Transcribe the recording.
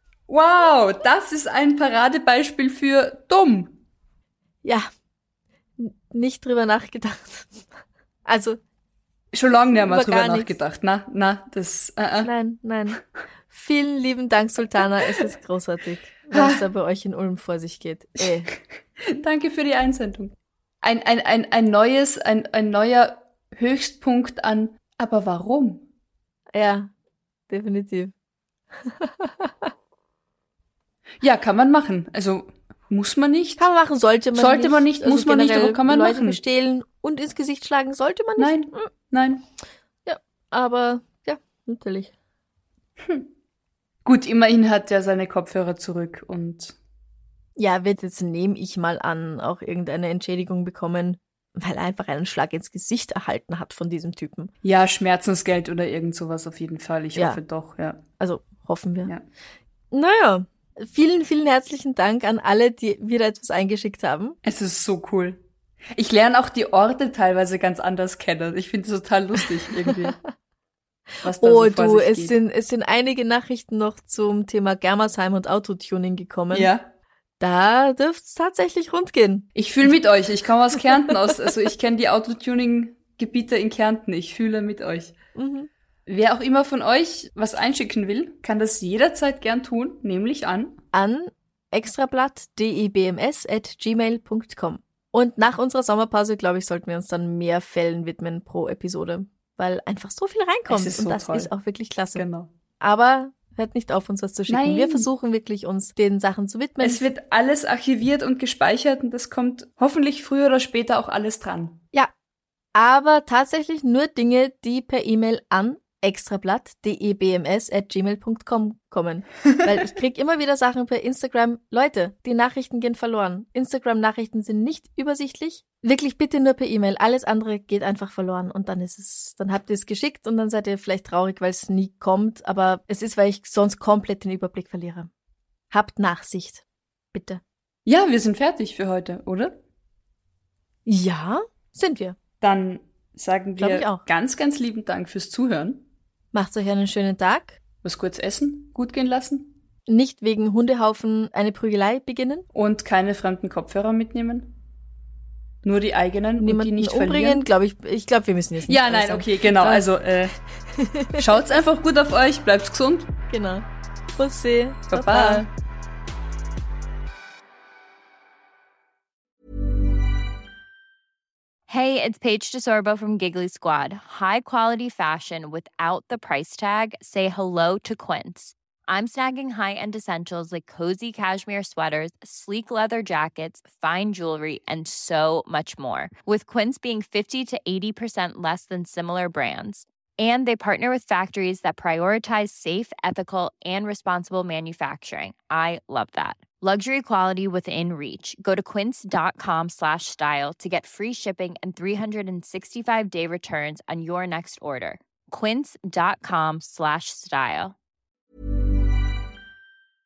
Wow! Das ist ein Paradebeispiel für dumm. ja. N- Nicht drüber nachgedacht. Also, Schon lange nicht mehr Über drüber gar nichts. nachgedacht. Na, na, das, äh, äh. nein, nein. Vielen lieben Dank, Sultana. Es ist großartig, was da bei euch in Ulm vor sich geht. Eh. Ey. Danke für die Einsendung. Ein, ein, ein, ein neues, ein, ein neuer Höchstpunkt an, aber warum? Ja, definitiv. Ja, kann man machen. Also, muss man nicht. Kann man machen, sollte man Sollte nicht. Also man nicht, muss man nicht, generell aber kann man Leute machen. bestehlen und ins Gesicht schlagen sollte man nicht. Hm. Nein, nein. Aber, ja, natürlich. Gut, immerhin hat er seine Kopfhörer zurück und Ja, wird jetzt, nehme ich mal an, auch irgendeine Entschädigung bekommen. weil er einfach einen Schlag ins Gesicht erhalten hat von diesem Typen. Ja, Schmerzensgeld oder irgend sowas auf jeden Fall. Ich Ja. hoffe doch, ja. Also hoffen wir. Ja. Naja, vielen, vielen herzlichen Dank an alle, die wieder etwas eingeschickt haben. Es ist so cool. Ich lerne auch die Orte teilweise ganz anders kennen. Ich finde es total lustig irgendwie. Was da Oh so vor du, sich es geht. sind, es sind einige Nachrichten noch zum Thema Germersheim und Autotuning gekommen. Ja. Da dürft's tatsächlich rund gehen. Ich fühle mit euch. Ich komme aus Kärnten aus. Also ich kenne die Autotuning-Gebiete in Kärnten. Ich fühle mit euch. Mhm. Wer auch immer von euch was einschicken will, kann das jederzeit gern tun, nämlich an. An extrablatt.debms.gmail.com. Und nach unserer Sommerpause, glaube ich, sollten wir uns dann mehr Fällen widmen pro Episode, weil einfach so viel reinkommt. Es ist und so das toll. ist auch wirklich klasse. Genau. Aber hört nicht auf, uns was zu schicken. Nein. Wir versuchen wirklich, uns den Sachen zu widmen. Es wird alles archiviert und gespeichert und das kommt hoffentlich früher oder später auch alles dran. aber tatsächlich nur Dinge, die per E-Mail an extrablatt.debms.gmail.com kommen. Weil ich krieg immer wieder Sachen per Instagram. Leute, die Nachrichten gehen verloren. Instagram-Nachrichten sind nicht übersichtlich. Wirklich bitte nur per E-Mail. Alles andere geht einfach verloren. Und dann ist es, dann habt ihr es geschickt und dann seid ihr vielleicht traurig, weil es nie kommt. Aber es ist, weil ich sonst komplett den Überblick verliere. Habt Nachsicht. Bitte. Ja, wir sind fertig für heute, oder? Ja, sind wir. Dann sagen Glaub ich wir auch. ganz, ganz lieben Dank fürs Zuhören. Macht euch einen schönen Tag. Was kurz essen, gut gehen lassen Nicht wegen Hundehaufen eine Prügelei beginnen. und keine fremden Kopfhörer mitnehmen. Nur die eigenen und die Niemanden nicht umbringen, verlieren. glaube ich. Ich glaube, wir müssen jetzt nicht Ja, alles nein, sagen. okay, genau. Ja. Also äh, schaut's einfach gut auf euch, bleibt's gesund. Genau. Bussi. Baba. Hey, it's Paige DeSorbo from Giggly Squad. High quality fashion without the price tag. Say hello to Quince. I'm snagging high-end essentials like cozy cashmere sweaters, sleek leather jackets, fine jewelry, and so much more. With Quince being 50 to 80% less than similar brands. And they partner with factories that prioritize safe, ethical, and responsible manufacturing. I love that. Luxury quality within reach. Go to quince.com slash style to get free shipping and 365 day returns on your next order. Quince.com slash style.